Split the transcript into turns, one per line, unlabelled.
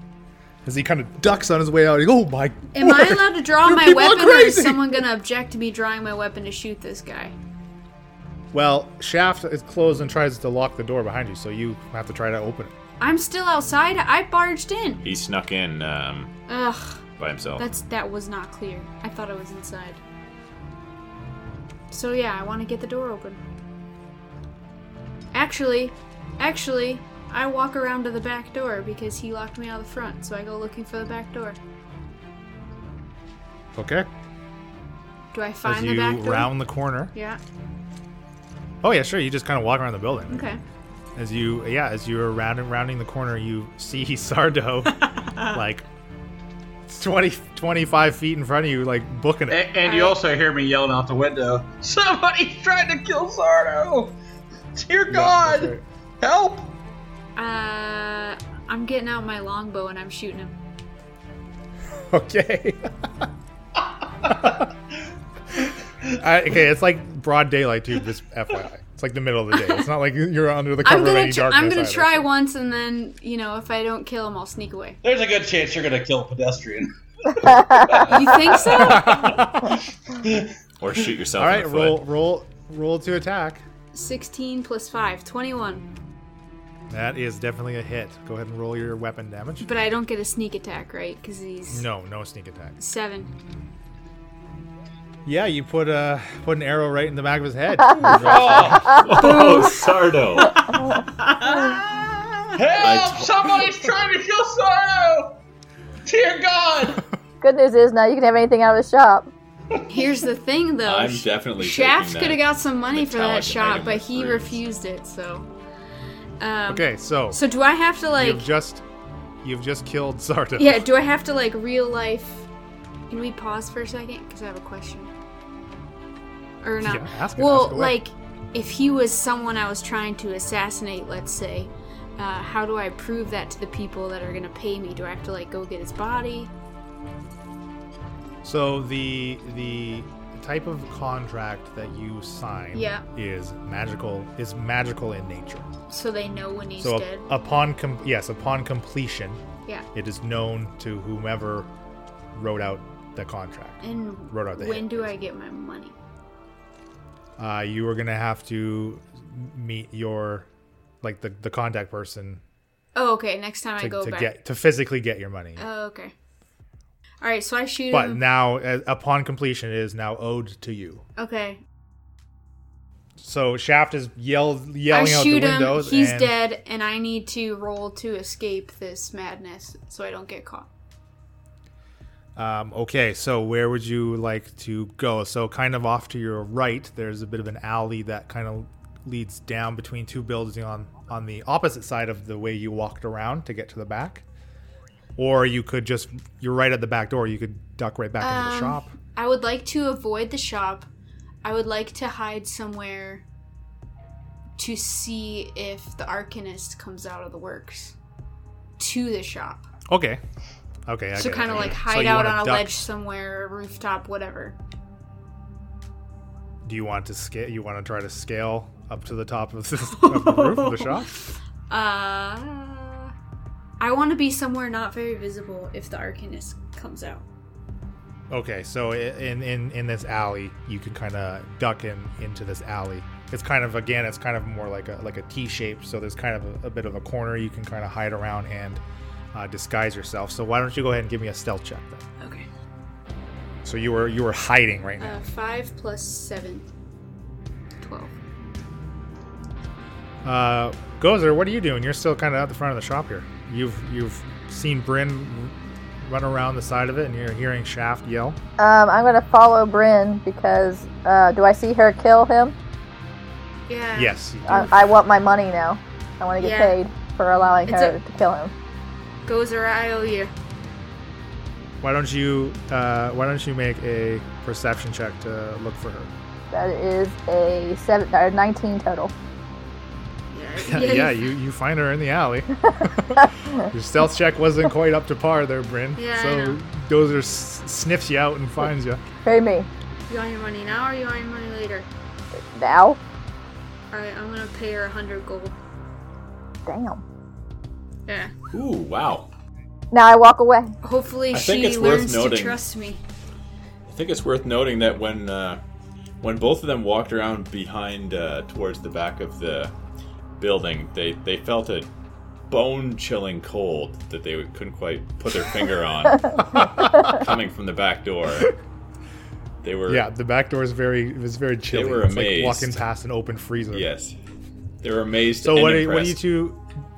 As he kind of ducks on his way out, he goes, oh my
Am
word."
I allowed to draw
You
my
people are
weapon, or is
crazy.
someone gonna object to me drawing my weapon to shoot this guy?
Well, Shaft is closed and tries to lock the door behind you, so you have to try to open it.
I'm still outside. I barged in.
He snuck in um,
Ugh,
by himself.
that's that was not clear. I thought I was inside. So yeah, I want to get the door open. Actually, actually, I walk around to the back door because he locked me out of the front. So I go looking for the back door.
Okay.
Do I
As
find the
you
back door?
round the corner.
Yeah.
Oh yeah, sure. You just kind of walk around the building.
Okay.
As you, yeah, as you're round and rounding the corner, you see Sardo, like 20, 25 feet in front of you, like booking it.
and and you also hear me yelling out the window. Somebody's trying to kill Sardo! Dear God!
That's right.
Help!
Uh, I'm getting out my longbow and I'm shooting him.
Okay. I, okay, it's like broad daylight, too. Just FYI, it's like the middle of the day. It's not like you're under the cover
I'm
of
gonna
any
tr-
darkness.
I'm gonna
either.
try once and then you know if I don't kill him I'll sneak away.
There's a good chance you're gonna kill a pedestrian.
You think so?
or shoot yourself
All
in
right,
the foot.
roll, roll, roll to attack.
16 plus 5, 21.
That is definitely a hit. Go ahead and roll your weapon damage.
But I don't get a sneak attack, right? Because he's
No, no sneak attack.
seven.
Yeah, you put a put an arrow right in the back of his head.
Oh, Sardo!
Help!
I t-
Somebody's trying to kill Sardo! Dear God!
Good news is now you can have anything out of the shop.
Here's the thing, though.
I'm
Oh, Sh-
definitely
Shaft
taking that
could have got some money for that
metallic
shot,
item
but
with
he
runes.
refused it. So, um,
okay, so,
So do I have to like?
you've just you've just killed Sardo.
Yeah, do I have to like real life? Can we pause for a second? Because I have a question. Or not?
Yeah, ask it,
well,
ask away.
like, if he was someone I was trying to assassinate, let's say, uh, how do I prove that to the people that are gonna pay me? Do I have to like go get his body?
So the the type of contract that you sign
Yeah.
is magical is magical in nature.
So they know when he's
so up-
dead.
upon com- yes, upon completion,
yeah.
it is known to whomever wrote out the contract.
And
wrote out the
when
hit,
do I get my money?
uh, you are gonna have to meet your like the, the contact person
Oh, okay. Next time I
to,
go
to
back.
get to physically get your money.
Oh, okay. All right. So I shoot
but
him.
now, uh, upon completion, it is now owed to you.
okay.
So Shaft is yelled
I
yelling out the
shoot him.
windows.
He's
and
dead, and I need to roll to escape this madness so I don't get caught.
Um, okay, so where would you like to go? So, kind of off to your right, there's a bit of an alley that kind of leads down between two buildings on on the opposite side of the way you walked around to get to the back. Or you could just you're right at the back door. You could duck right back into the
Um,
shop.
I would like to avoid the shop. I would like to hide somewhere to see if the arcanist comes out of the works to the shop.
Okay. Okay. I
so
get it,
kind
I
of
get
like
it. So
hide
you
out
wanna
on a
duck.
ledge somewhere, rooftop, whatever.
Do you want to scale? You want to try to scale up to the top of, this, of the roof of the shop?
Uh, I want to be somewhere not very visible if the Arcanist comes out.
Okay, so i- in in in this alley, you can kind of duck in into this alley. It's kind of again, it's kind of more like a like a T shape. So there's kind of a, a bit of a corner you can kind of hide around and uh, disguise yourself. So why don't you go ahead and give me a stealth check then?
Okay.
So you were you were hiding right now.
Uh, five plus seven. Twelve.
Uh, Gozer, what are you doing? You're still kind of at the front of the shop here. You've you've seen Bryn run around the side of it, and you're hearing Shaft yell.
Um, I'm gonna follow Bryn because uh, do I see her kill him?
Yeah.
Yes. you do.
I, I want my money now. I want to get
Yeah.
paid for allowing
It's
her
a-
to kill him.
Gozer, I owe you.
Why don't you uh, Why don't you make a perception check to look for her?
That is a seven or 19 total.
yeah, you, you find her in the alley. Your stealth check wasn't quite up to par there, Bryn.
Yeah, I
so
know.
Dozer s- sniffs you out and finds you.
Pay me
You want your money now or you want your money later?
now.
All right, I'm gonna pay her a hundred gold.
Damn.
Yeah.
Ooh, wow.
Now I walk away.
Hopefully
I think
she
it's worth
learns to
noting.
trust me.
I think it's worth noting that when uh, when both of them walked around behind uh, towards the back of the building, they, they felt a bone chilling cold that they couldn't quite put their finger on coming from the back door. They were
Yeah, the back door is very is very chilly.
were
it's
amazed.
like walking past an open freezer.
yes, they were amazed.
So
and
what are, what are you
impressed.
two